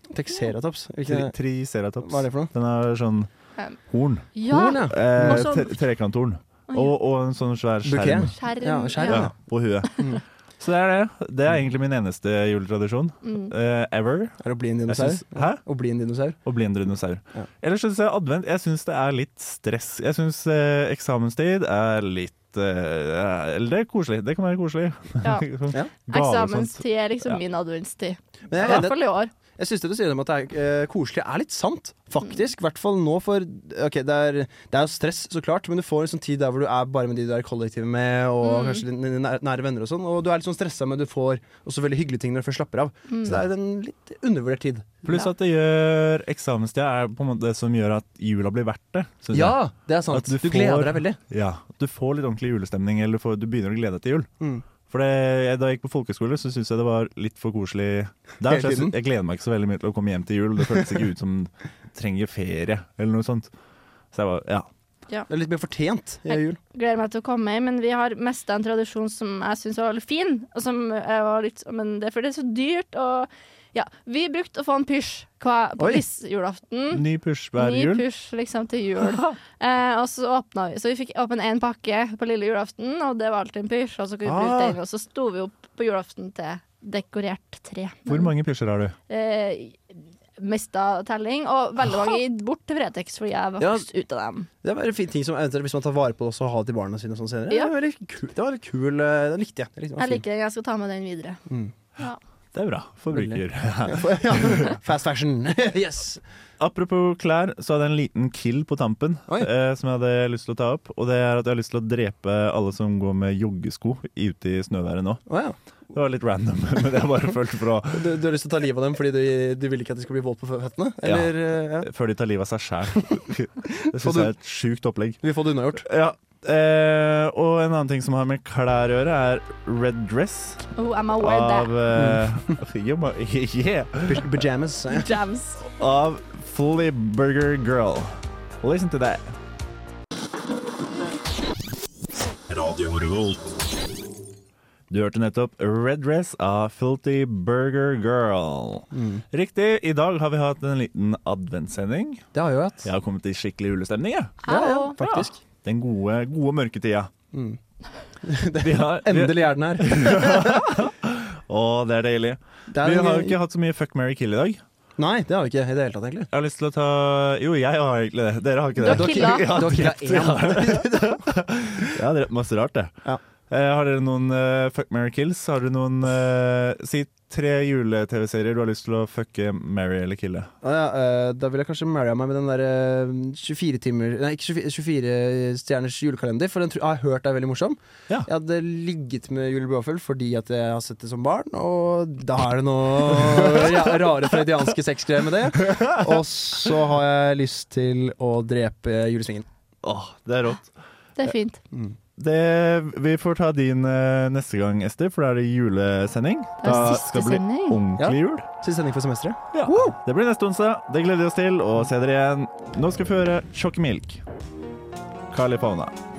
Texeratops. Tri Hvilken triceratops. Hva er det for noe? Den har sånn Um, horn. Ja, horn, ja? Eh, Og sånn- tre trekanthorn. Og, og en sånn svær skjerm Bouquet? Mm. skjerm. Ja, skjerm, ja, på huet. Så det er det. Det er egentlig min eneste juletradisjon Mm. eh, ever. Er det å bli en Jeg dinosaur? syns- hæ? Å bli en dinosaur? Å bli en dinosaur. Ja. Ellers syns jeg advent Jeg syns det er litt stress. Jeg syns eh, eksamenstid er litt eh, Eller det er koselig. Det kan være koselig. Ja. Ja. Gave og sånt. Eksamenstid er liksom Ja. min adventstid. Men I jeg er hvert enig, fall i år. Jeg syns det du sier om at det er eh, koselig, er litt sant, Mm. faktisk. I hvert fall nå, for ok, det er, det er jo stress, så klart, men du får en sånn tid der hvor du er bare med de du er i kollektivet med, Mm. og kanskje dine nære, nære venner og sånn, og du er litt sånn stressa, men du får også veldig hyggelige ting når du først slapper av. Mm. Så det er en litt undervurdert tid. Pluss at det gjør eksamenstida er på en måte det som gjør at jula blir verdt det. synes Ja, det er sant. At du Du, får- gleder deg veldig. jeg. ja. Du får litt ordentlig julestemning, eller du, får, du begynner å glede deg til jul. Mm. For det, jeg, Da jeg gikk på folkeskole, så syntes jeg det var litt for koselig der. Hele Så jeg, tiden. syn- jeg gleder meg ikke så veldig mye til å komme hjem til jul. Det føltes ikke ut som trenger ferie, eller noe sånt. Så jeg var, ja. Det er litt mer fortjent i Jeg- jul. Gleder meg til å komme hjem, men vi har mest en tradisjon som jeg syns var veldig fin. Og som jeg var litt, men det er fordi det er så dyrt. Og ja, vi brukte å få en pysj hva- på Oi. julaften. Ny push hver Ny jul. pysj liksom til jul. eh, og så åpna vi. Så vi fikk åpne én pakke på lille julaften, og det var alltid en pysj. Og så kunne vi bruke Ah. den, og så sto vi opp på julaften til dekorert tre. Hvor mange pysjer har du? Eh, Mista telling, og veldig mange bort til Fretex, fordi jeg Ja. vokste ut av dem. Det er bare en fin ting som eventuelt hvis man tar vare på det også, og har det til barna sine og sånn senere. Ja. Det var veldig kul. Det var litt kul eh, Den likte jeg. Den likte Jeg jeg. liker den, jeg skal ta med den videre. Det er bra. Forbruker. Ja, fast fashion. yes. Apropos klær, så hadde jeg en liten kill på tampen Oi. eh, som jeg hadde lyst til å ta opp. Og det er at jeg har lyst til å drepe alle som går med joggesko ute i snøværet nå. Å ja. Det var litt random, men jeg bare følte for å Du, du har lyst til å ta livet av dem fordi du, du vil ikke at de skal bli voldt på føttene? Eller, eh, ja. Før de tar livet av seg sjæl. Det Og syns du- jeg er et sjukt opplegg. Du vil få det unnagjort? Ja. Eh, og en annen ting som har med klær å gjøre, er red dress Oh, I'm aware that. av eh, ja, ma- yeah, Pajamas. Ja. Jams. Av Fully Burger Girl. Listen to that. Du hørte nettopp Red Dress av Filthy Burger Girl. Mm. Riktig. I dag har vi hatt en liten adventssending. Det har jeg jo hatt. Jeg har kommet i skikkelig julestemning, jeg. Ja, ja, Au. faktisk. Den gode, gode mørketida. Mm. Vi har, vi, Endelig er den her. å, det er deilig. Det er Vi en- har jo ikke hatt så mye fuck, marry, kill i dag. Nei, det har vi ikke i det hele tatt, egentlig. Jeg har lyst til å ta Jo, jeg har egentlig det. Dere har ikke Du det. har killa. Du har killa én. Jeg har drept masse rart, jeg. Ja. Eh, har dere noen eh, fuck, marry, kills? Har dere noen eh, Si tre jule-TV-serier du har lyst til å fucke, marry eller kille. Å ja, eh, da vil jeg kanskje marry meg med den der eh, 24 timer Nei, ikke 24, 24 stjerners julekalender, for den tror, har jeg hørt er veldig morsom. Ja. Jeg hadde ligget med Julie Bråfeld fordi at jeg har sett det som barn, og da er det noe ja, rare freudianske sexgreier med det. Og så har jeg lyst til å drepe julesvingen. Åh, det er rått. Det er fint. Det, vi får ta din eh, neste gang, Ester, for da er det julesending. Det er Da siste skal det bli sending. ordentlig Ja. jul. Siste sending for semesteret. Ja. Det blir neste onsdag. Det gleder vi oss til. Og se dere igjen. Nå skal vi få høre Tjokk Milk. Carly Fauna.